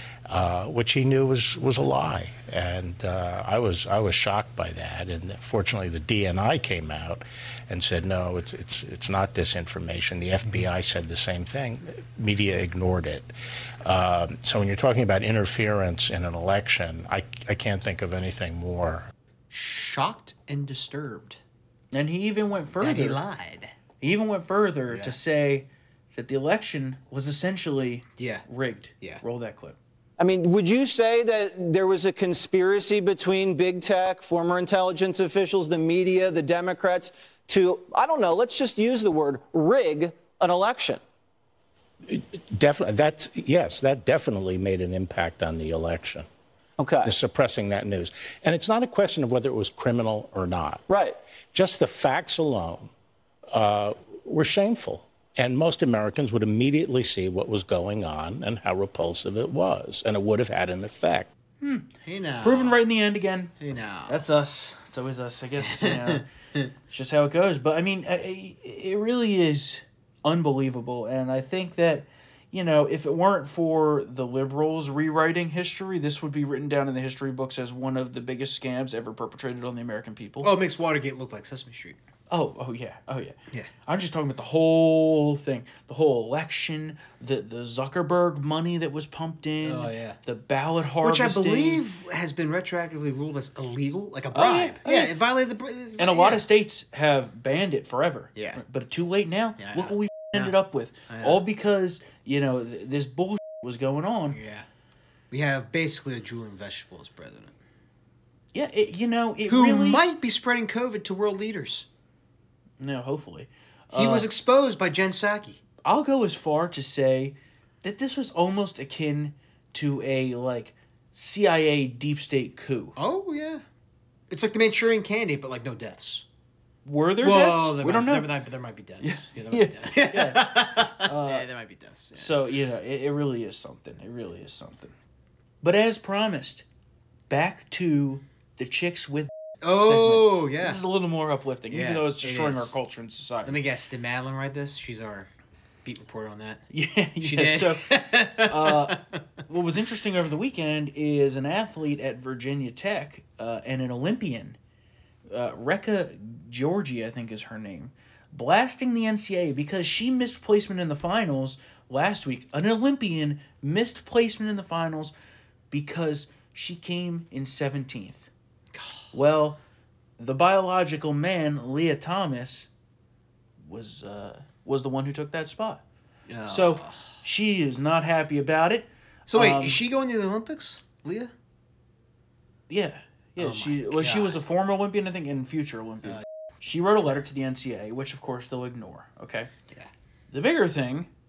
uh, which he knew was was a lie. And uh, I was I was shocked by that. And fortunately, the DNI came out and said, no, it's it's it's not disinformation. Mm-hmm. The FBI said the same thing. Media ignored it. Um, so when you're talking about interference in an election, I I can't think of anything more Shocked and disturbed. And he even went further. That he lied. He even went further to say that the election was essentially Yeah. rigged. Yeah. Roll that clip. I mean, would you say that there was a conspiracy between big tech, former intelligence officials, the media, the Democrats to, I don't know, let's just use the word rig an election? definitely that yes that definitely made an impact on the election. Okay. the suppressing that news. And it's not a question of whether it was criminal or not. Right. Just the facts alone uh, were shameful. And most Americans would immediately see what was going on and how repulsive it was. And it would have had an effect. Hey now. Proven right in the end again. Hey now. That's us. It's always us, I guess. You know, it's just how it goes. But I mean, I- I- it really is unbelievable, and I think that you know, if it weren't for the liberals rewriting history, this would be written down in the history books as one of the biggest scams ever perpetrated on the American people. oh, it makes Watergate look like Sesame Street. Oh, oh yeah, oh yeah. Yeah. I'm just talking about the whole thing, the whole election, the the Zuckerberg money that was pumped in, Oh, yeah. the ballot Which harvesting, I believe has been retroactively ruled as illegal, like a yeah, bribe. oh, yeah, yeah. it violated the. br- and a lot yeah. of states have banned it forever. Yeah. but too late now. Yeah, I Look know. what we ended up with, all because you know th- this bullshit was going on. Yeah. We have basically a drooling vegetable as president. Yeah, it, you know it Who really. might be spreading COVID to world leaders. No, hopefully, Uh. He was exposed by Jen Psaki. I'll go as far to say that this was almost akin to a like CIA deep state coup. Oh, yeah. It's like the Manchurian Candidate, but like no deaths. Were there Well, deaths? there We might, don't know. There, might- there might be deaths. Yeah, there might be deaths. Yeah, there might be deaths. yeah. uh, So you know, it, it really is something. It really is something. But as promised, back to the chicks with. Oh, yeah. This is a little more uplifting, Yeah, even though it's it destroying our is. culture and society. Let me guess. Did Madeline write this? She's our beat reporter on that. yeah, yeah. did. So, uh, what was interesting over the weekend is an athlete at Virginia Tech uh, and an Olympian, uh, Rekha Georgie, I think is her name, blasting the NCAA because she missed placement in the finals last week. An Olympian missed placement in the finals because she came in 17th. Well, the biological man, Leah Thomas, was uh, was the one who took that spot. So she is not happy about it. So wait, Um, is she going to the Olympics, Leah? Yeah, Oh yeah. she well, she was a former Olympian, I think, and future Uh, Olympian. she wrote a letter to the NCAA, which of course they'll ignore. Okay. Yeah. The bigger thing,